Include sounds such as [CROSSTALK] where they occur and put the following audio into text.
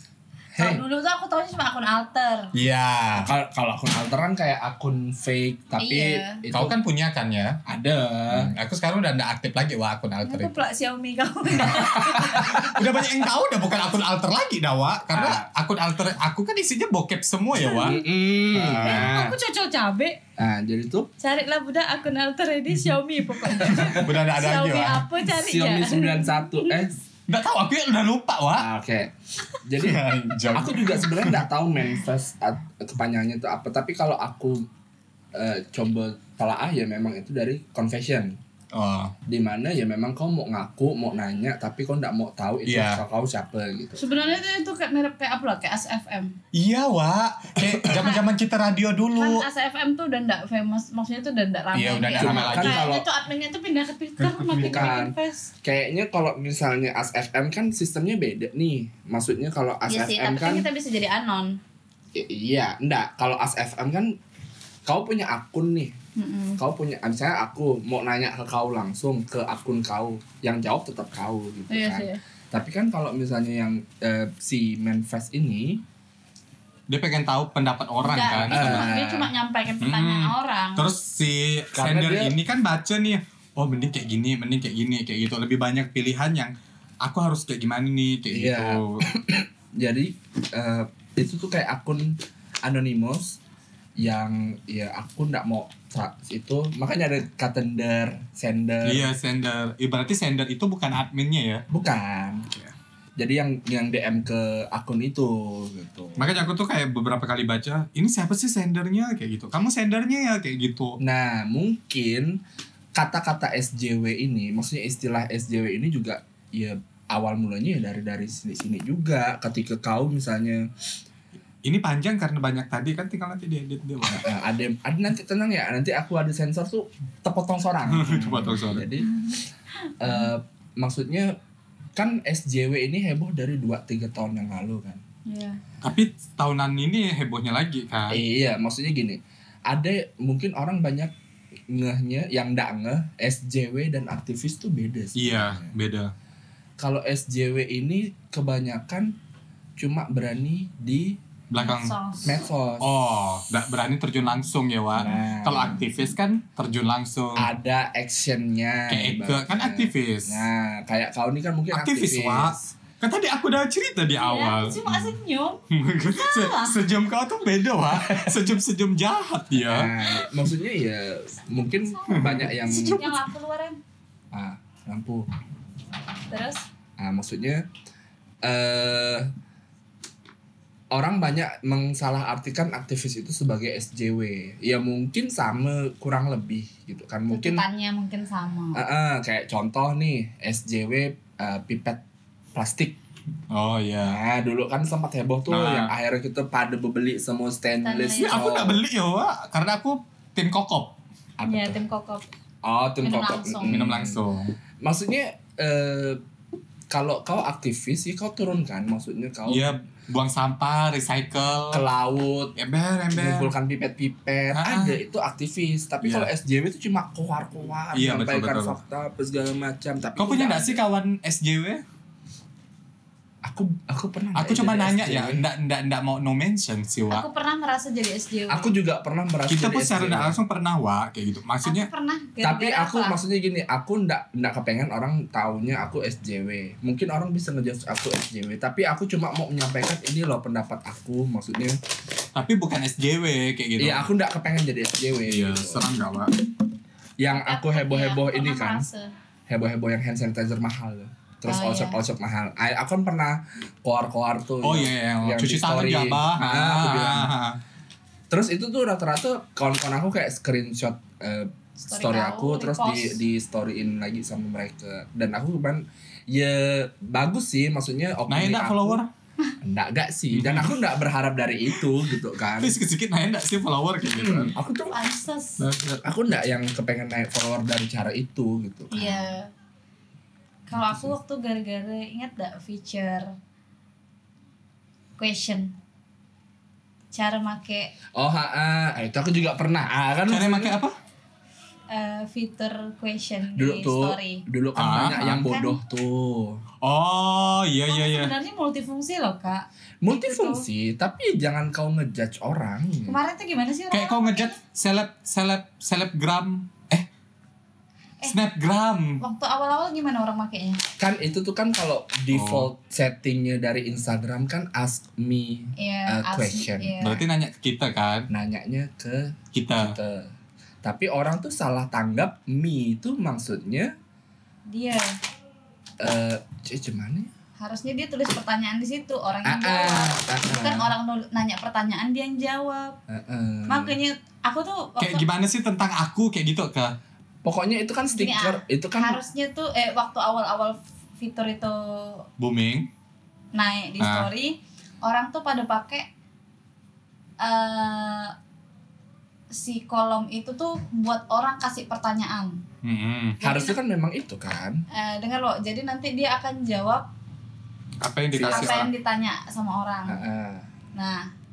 Kalau Hey. dulu tuh aku tahunya cuma akun alter iya Kalau kalau akun alter kan kayak akun fake, tapi Iya. itu kau kan punya kan ya ada. Hmm, aku sekarang udah nggak aktif lagi wah akun alter Aku itu. Nah. pelak Xiaomi [LAUGHS] kamu. udah banyak yang tahu udah bukan akun alter lagi dah Wak. karena Ah. akun alter aku kan isinya bokep semua ya [LAUGHS] wah Mm-mm. aku cocok cabe. Nah, Ah. jadi tuh Carilah budak akun alter [LAUGHS] ini Xiaomi pokoknya. udah nggak ada lagi Xiaomi wah apa cari Xiaomi ya? 91 eh nggak tahu aku ya udah lupa wah ah, oke. [LAUGHS] Jadi Iya, aku juga sebenarnya nggak tahu manifest at- kepanjangannya itu apa, tapi kalau aku eh, coba telaah ya memang itu dari confession. oh di mana ya memang kau mau ngaku mau nanya tapi kau nggak mau tahu itu Iya. kau siapa gitu Sebenarnya itu, itu kayak mirip kayak apa lah kayak SFM. iya wah [LAUGHS] kayak zaman zaman kita radio Kan dulu SFM tuh udah ndak famous, maksudnya tuh udah ndak ramai. Iya, udah ndak kayak- gitu. ramai lagi. Kayaknya Kalau- tuh adminnya tuh pindah ke Twitter makin ke Bukan. Face. kayaknya kalau misalnya ASFM kan sistemnya beda nih maksudnya kalau Iya sih, ASFM tapi kan kan kita bisa jadi anon. i- iya enggak kalau ASFM kan kau punya akun nih kau punya misalnya aku mau nanya ke kau langsung ke akun kau yang jawab tetap kau gitu Iya kan sih. tapi kan kalau misalnya yang eh, si manifest ini dia pengen tahu pendapat orang Nggak, kan dia cuma, Eh. dia cuma nyampaikan pertanyaan Hmm. orang. Terus si Karena sender dia- ini kan baca nih, oh mending kayak gini, mending kayak gini, kayak gitu. Lebih banyak pilihan yang aku harus kayak gimana nih, kayak Iya. gitu. jadi eh, itu tuh kayak akun anonymous yang ya aku nggak mau tra- itu makanya ada katender sender iya sender. Ih, Berarti sender itu bukan adminnya ya. bukan Iya. jadi yang yang dm ke akun itu gitu Makanya aku tuh kayak beberapa kali baca, ini siapa sih sendernya kayak gitu. Kamu sendernya ya kayak gitu. nah mungkin kata-kata sjw ini maksudnya istilah sjw ini juga ya awal mulanya ya dari dari sini sini juga ketika kau misalnya Ini panjang karena banyak tadi kan tinggal nanti diedit dia. Wak. eh, ada ada nanti tenang ya nanti aku ada sensor tuh tepotong sorang [LAUGHS] Tepotong sorang. jadi eh, maksudnya kan SJW ini heboh dari 2-3 tahun yang lalu kan Iya. Tapi tahunan ini hebohnya lagi kan. iya maksudnya gini ada mungkin orang banyak ngehnya yang ndak ngeh SJW dan aktivis tuh beda sih Iya, beda. kalau SJW ini kebanyakan cuma berani di Belakang. Medsos. medsos Oh, nggak berani terjun langsung ya, Wak. Nah, Kalau aktivis kan terjun langsung. ada actionnya Kayak Eke, ibaratnya. kan aktivis. nah kayak kau ini kan mungkin Aktivis, aktivis, Wak. Kan tadi aku udah cerita di awal. Iya, [LAUGHS] Cuma Mm. senyum. Se sejam kau tuh beda, Wak. Sejam-sejam jahat dia. Nah, maksudnya ya mungkin Hmm. banyak yang Yang lampu luaran. ah lampu Terus ah maksudnya eh orang banyak mengsalah-artikan aktivis itu sebagai SJW. Ya mungkin sama kurang lebih gitu kan. Mungkin tuntutannya mungkin sama Ah, ah, kayak contoh nih SJW eh, pipet plastik. Oh iya. Nah, dulu kan sempat heboh tuh Ah. yang akhirnya kita pada beli semua stainless. Ya, aku Oh, tak beli ya, Wak. Karena aku tim kokop, apa ya tuh? tim kokop Oh, tim Minum kokop. langsung. Mm. minum langsung. Maksudnya eh, kalau kau aktivis ya kau turunkan maksudnya kau Iya, buang sampah, recycle, ke laut ember, ember. mengumpulkan pipet-pipet Ah, ah. ada itu aktivis tapi Iya. kalau SJW itu cuma keluar-keluar Iya, menyampaikan betul-betul. fakta apa segala macam tapi Kau punya tidak- nggak sih kawan SJW? aku aku pernah Aku nggak cuma jadi nanya SJW? ya, ndak ndak ndak mau no mention sih, Wak. aku pernah merasa jadi SJW aku juga pernah merasa Kita jadi pun secara SJW. nggak langsung pernah, Wak, kayak gitu. aku Maksudnya pernah tapi gara-gara aku apa? maksudnya gini aku ndak ndak kepengen orang taunya aku SJW mungkin orang bisa ngejudge aku SJW tapi aku cuma mau menyampaikan ini loh pendapat aku maksudnya tapi bukan SJW kayak gitu. iya aku ndak kepengen jadi SJW Iya, gitu. serang nggak, Wak? yang aku Iya, heboh-heboh aku ini pernah kan merasa. heboh-heboh yang hand sanitizer mahal loh. terus Oh, all shop iya. all shop mahal I- aku kan pernah keluar-keluar tuh Oh ya. iya, yang Yang cuci di tangan story. jabah. Ah, aku bilang. terus itu tuh rata-rata kawan-kawan aku kayak screenshot eh, Story story, kau, aku terus di repost. di storyin lagi sama mereka dan aku cuman ya bagus sih maksudnya Naik nggak Nah, follower? enggak enggak sih dan aku enggak berharap dari itu gitu kan Tapi sedikit naik nggak sih follower kayak gitu? Nah, Hmm, aku tuh Pantes. aku enggak yang kepengen naik follower dari cara itu gitu kan. Iya. Kalau aku waktu gara-gara ingat gak feature question cara make oh ha, ah, itu aku juga pernah ah, kan Cara pakai apa? eh, fitur question dulu di tuh story. dulu kan Ah, banyak yang ah, kan. bodoh tuh Oh iya iya Kan iya. Sebenarnya multifungsi loh kak. multifungsi Gitu. tapi jangan kau ngejudge orang Kemarin tuh gimana sih? Kayak kau orang ngejat seleb seleb selebgram eh, snapgram. Waktu awal-awal gimana orang makainya? kan itu tuh kan kalau default settingnya dari Instagram kan ask me Eh, Iya. ask- question. iya. Berarti nanya ke kita kan? nanyanya ke Kita. kita tapi orang tuh salah tanggap me itu maksudnya Dia eh c- gimana ya? harusnya dia tulis pertanyaan di situ orang Ah, yang ah, jawab. ah, Bukan ah, kan orang nul- nanya pertanyaan dia yang jawab. ah, ah. Makanya aku tuh waktu Kayak gimana sih tentang aku kayak gitu ke? pokoknya itu kan Gini, stiker itu kan harusnya tuh eh waktu awal-awal fitur itu Booming. naik di Ah. story orang tuh pada pakai eh si kolom itu tuh buat orang kasih pertanyaan Mm-mm. harusnya kan memang itu kan eh dengar lo jadi nanti dia akan jawab Apa yang Kasih apa dikasih yang orang? ditanya sama orang Iya Ah, ah. nah